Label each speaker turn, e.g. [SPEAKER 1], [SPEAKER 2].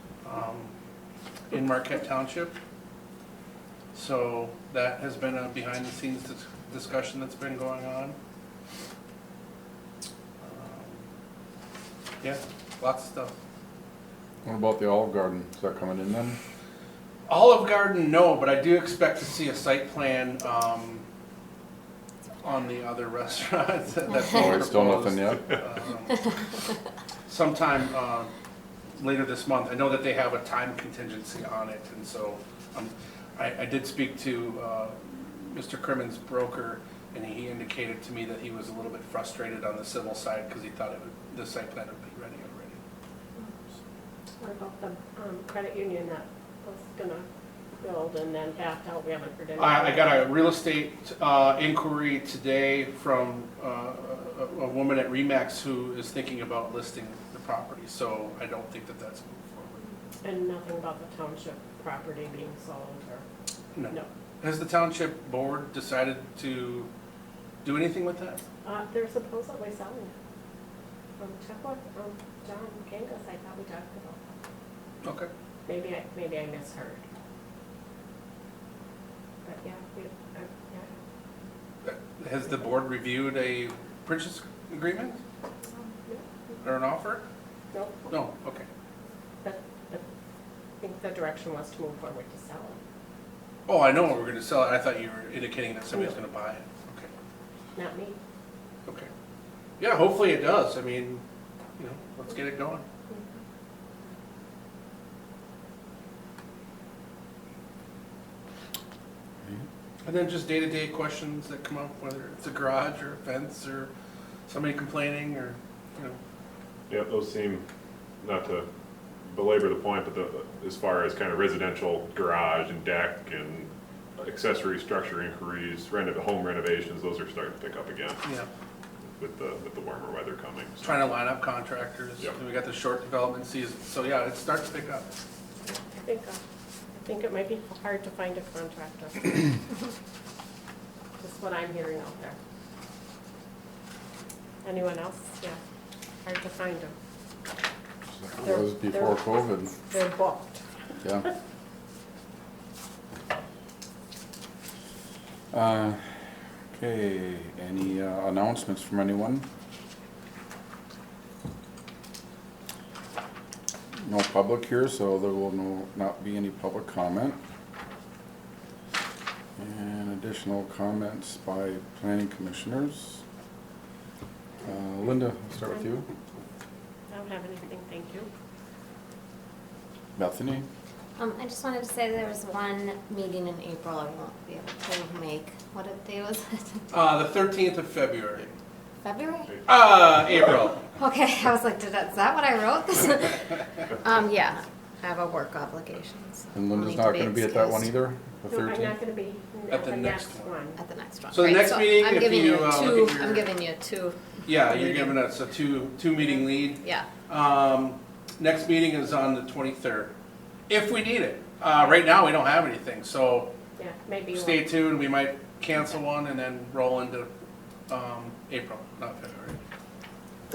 [SPEAKER 1] um, in Marquette Township. So that has been a behind the scenes dis- discussion that's been going on. Um, Yeah, lots of stuff.
[SPEAKER 2] What about the Olive Garden? Is that coming in then?
[SPEAKER 1] Olive Garden, no, but I do expect to see a site plan, um, on the other restaurants that- that's
[SPEAKER 2] Oh,
[SPEAKER 1] being
[SPEAKER 2] it's still nothing
[SPEAKER 1] proposed.
[SPEAKER 2] yet?
[SPEAKER 1] Um, Sometime, uh, later this month, I know that they have a time contingency on it, and so, um, I, I did speak to, uh, Mr. Crimmins' broker, and he indicated to me that he was a little bit frustrated on the civil side, because he thought it would, the site plan would be ready already.
[SPEAKER 3] What about the um, credit union that was gonna build and then backed out, we haven't heard anything?
[SPEAKER 1] I, I got a real estate uh, inquiry today from uh, a, a woman at Remax who is thinking about listing the property, so I don't think that that's moved
[SPEAKER 3] And nothing about the township property being sold or,
[SPEAKER 1] forward.
[SPEAKER 3] no.
[SPEAKER 1] No. Has the township board decided to do anything with that?
[SPEAKER 3] Uh, They're supposedly selling it. Um, Check with um, John Gangus, I thought we talked about that.
[SPEAKER 1] Okay.
[SPEAKER 3] Maybe I, maybe I misheard. But yeah, we, uh, yeah.
[SPEAKER 1] Has the board reviewed a purchase agreement
[SPEAKER 3] Um, no,
[SPEAKER 1] or an offer?
[SPEAKER 3] Nope,
[SPEAKER 1] No, okay.
[SPEAKER 3] but, but I think the direction was to move forward to sell
[SPEAKER 1] Oh, I know, we're gonna sell it. I thought you were indicating that somebody's gonna buy it. Okay.
[SPEAKER 3] it, not me.
[SPEAKER 1] Okay. Yeah, hopefully it does. I mean, you know, let's get it going. And then just day-to-day questions that come up, whether it's a garage or a fence or somebody complaining or, you know.
[SPEAKER 4] Yeah, those seem, not to belabor the point, but the, as far as kind of residential garage and deck and accessory structure inquiries, renov, home renovations, those are starting to pick up again
[SPEAKER 1] Yeah,
[SPEAKER 4] with the, with the warmer weather coming. so.
[SPEAKER 1] trying to line up contractors.
[SPEAKER 4] Yep.
[SPEAKER 1] And We got the short development season, so yeah, it starts to pick up.
[SPEAKER 3] I think, uh, I think it might be hard to find a contractor. That's what I'm hearing out there. Anyone else? Yeah, hard to find them.
[SPEAKER 2] It's like It was before COVID,
[SPEAKER 3] They're booked.
[SPEAKER 2] yeah. Uh, Okay, any uh, announcements from anyone? No public here, so there will no- not be any public comment. And additional comments by planning commissioners. Uh, Linda, I'll start with you.
[SPEAKER 3] I don't have anything, thank you.
[SPEAKER 2] Bethany?
[SPEAKER 5] Um, I just wanted to say there was one meeting in April I won't be able to make. What day was it?
[SPEAKER 1] Uh, the thirteenth of February,
[SPEAKER 5] February?
[SPEAKER 1] uh, April.
[SPEAKER 5] Okay, I was like, did that, is that what I wrote? Um, yeah, I have a work obligation, so.
[SPEAKER 2] And
[SPEAKER 5] I'll
[SPEAKER 2] Linda's
[SPEAKER 5] need to
[SPEAKER 2] not
[SPEAKER 5] be
[SPEAKER 2] gonna be at that one
[SPEAKER 5] excused
[SPEAKER 2] either, the
[SPEAKER 3] No, I'm not
[SPEAKER 2] thirteenth?
[SPEAKER 3] gonna be
[SPEAKER 1] At
[SPEAKER 3] at
[SPEAKER 1] the
[SPEAKER 3] the
[SPEAKER 1] next
[SPEAKER 3] next one.
[SPEAKER 5] At the next one.
[SPEAKER 1] So the
[SPEAKER 5] Right,
[SPEAKER 1] next meeting,
[SPEAKER 5] I'm
[SPEAKER 1] if
[SPEAKER 5] giving
[SPEAKER 1] you,
[SPEAKER 5] you
[SPEAKER 1] uh, look
[SPEAKER 5] two,
[SPEAKER 1] at your-
[SPEAKER 5] I'm giving you two,
[SPEAKER 1] Yeah, you're giving us a two, two-meeting lead.
[SPEAKER 5] yeah.
[SPEAKER 1] Um, next meeting is on the twenty-third, if we need it. Uh, right now, we don't have anything, so
[SPEAKER 3] Yeah, maybe one.
[SPEAKER 1] stay tuned. We might cancel one and then roll into, um, April, not February.